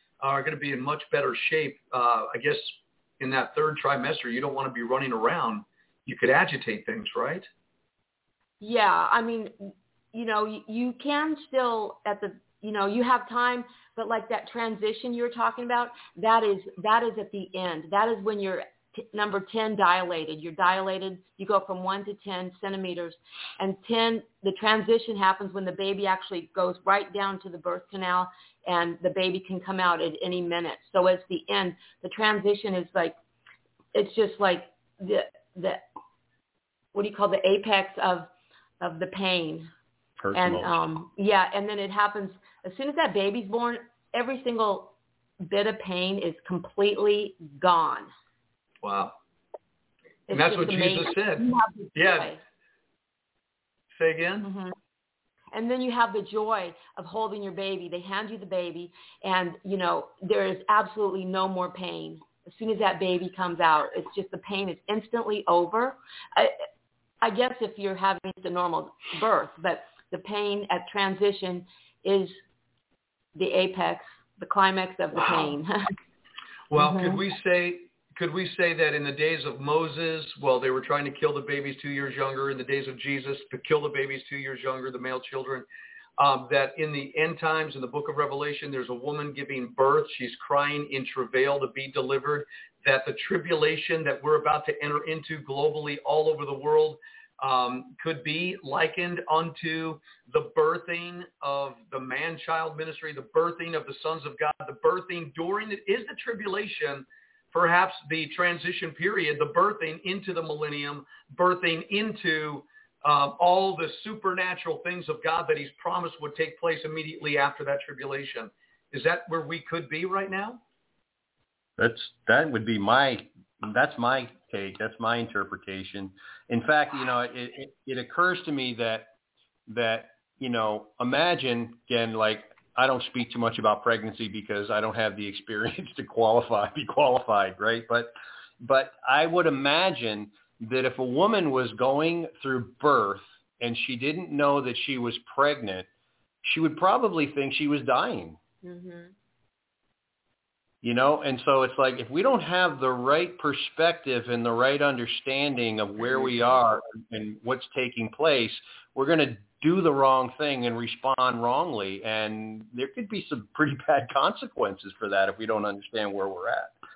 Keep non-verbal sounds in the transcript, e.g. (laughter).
are going to be in much better shape. Uh, I guess in that third trimester, you don't want to be running around. You could agitate things, right? Yeah, I mean, you know, you, can still at the, you know, you have time, but like that transition you were talking about, that is that is at the end. That is when you're t- number 10 dilated. You're dilated. You go from 1 to 10 centimeters. And 10, the transition happens when the baby actually goes right down to the birth canal and the baby can come out at any minute. So it's the end. The transition is like, it's just like the, the, what do you call the apex of, of the pain Hurts and most. um yeah and then it happens as soon as that baby's born every single bit of pain is completely gone Wow. it's And that's what amazing. Jesus said. You have the Yeah. Say again? Mhm. And then you have the joy of holding your baby they hand you the baby and you know there is absolutely no more pain as soon as that baby comes out it's just the pain is instantly over i i guess if you're having the normal birth but the pain at transition is the apex the climax of the Wow. pain (laughs) Well, Mhm. could we say could we say that in the days of Moses, well, they were trying to kill the babies two years younger. In the days of Jesus, to kill the babies two years younger, the male children. Um, that in the end times, in the book of Revelation, there's a woman giving birth. She's crying in travail to be delivered. That the tribulation that we're about to enter into globally all over the world um, could be likened unto the birthing of the man-child ministry, the birthing of the sons of God, the birthing during the, is the tribulation, perhaps the transition period, the birthing into the millennium, birthing into um, all the supernatural things of God that he's promised would take place immediately after that tribulation. Is that where we could be right now? That's that would be my that's my take. That's my interpretation. In fact, you know, it, it it occurs to me that that you know, imagine again, like I don't speak too much about pregnancy because I don't have the experience (laughs) to qualify, be qualified, right? But but I would imagine that if a woman was going through birth and she didn't know that she was pregnant, she would probably think she was dying. Mhm you know and so it's like if we don't have the right perspective and the right understanding of where we are and what's taking place we're going to do the wrong thing and respond wrongly and there could be some pretty (laughs) bad consequences for that if we don't understand where we're at.